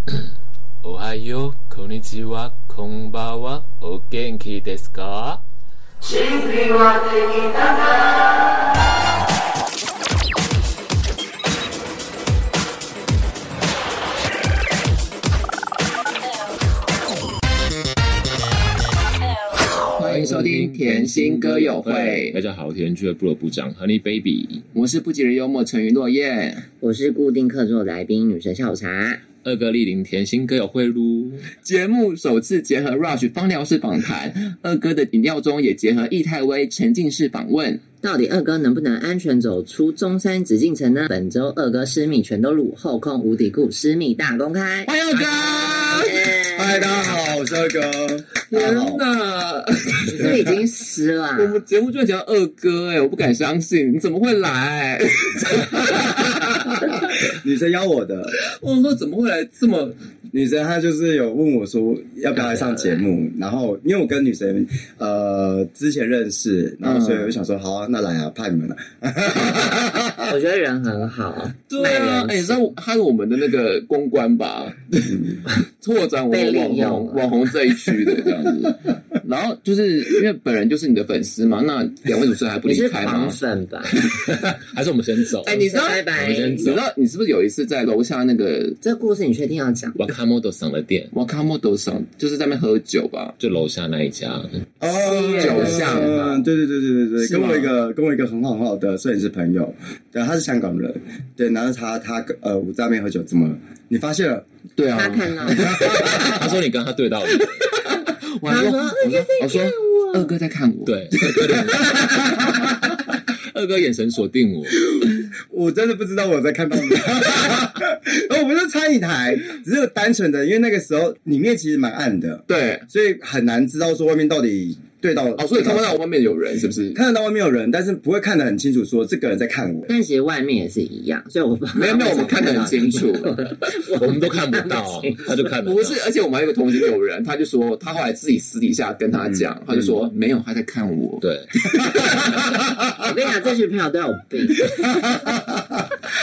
おはよう、こんにちは、こんばんは、お元気ですか？欢迎收听甜心歌友会，大家好，田俱乐部的部长 Honey Baby，我是不吉的幽默成语落叶。我是固定客座来宾女神下午茶。二哥莅临甜心歌友会 撸，节目首次结合 Rush 方疗式访谈，二哥的饮料中也结合易泰威沉浸式访问。到底二哥能不能安全走出中山紫禁城呢？本周二哥私密全都录，后控无底裤私密大公开。欢迎二哥！嗨，大家好，我是二哥。天哪，这已经湿了啊，我们节目居然讲二哥哎、我不敢相信，你怎么会来？女生邀我的，我说怎么会来这么？女生她就是有问我说要不要来上节哎目，然后因为我跟女生呃之前认识，然后所以我就想说好啊、那来啊，怕你们了。哦我觉得人很好，对啊，哎、你知道我他是我们的那个公关吧，嗯 拓展我被们利网用红网红这一区的这样 子。然后就是因为本人就是你的粉丝嘛，那两位主持人还不你离是开啊狂吗？粉 吧？还是我们先走？哎、你知道，拜拜我。先你知道你是不是有一次在楼下那个这故事你确定要讲？瓦卡莫多桑的店，瓦卡莫多上，就是在那边喝酒吧？就楼下那一家，哦九项嗯对对对对对对，是跟吗我一个跟我一个很好很好的摄影师朋友，对，他是香港人，对，然后他他呃我在那边喝酒，怎么了？你发现了？对啊，他看到他说你跟他对到眼， 我还说，哎我说，我说，二哥在看我，，对，二哥眼神锁定我，我真的不知道我在看到你， 哦我不是餐饮台，只是单纯的，因为那个时候里面其实蛮暗的，对，所以很难知道说外面到底对到哦，所以看不到外面有人是不 是？看得到外面有人，但是不会看得很清楚，说这个人在看我。但其实外面也是一样，所以我不没有没有，我 们看得很清 楚。我们都看不到，啊他就看得到。 不是，而且我们还有一个同行友人，他就说他后来自己私底下跟他讲，嗯他就说没有，他在看我。 对，我跟你讲，这群朋友都有 病。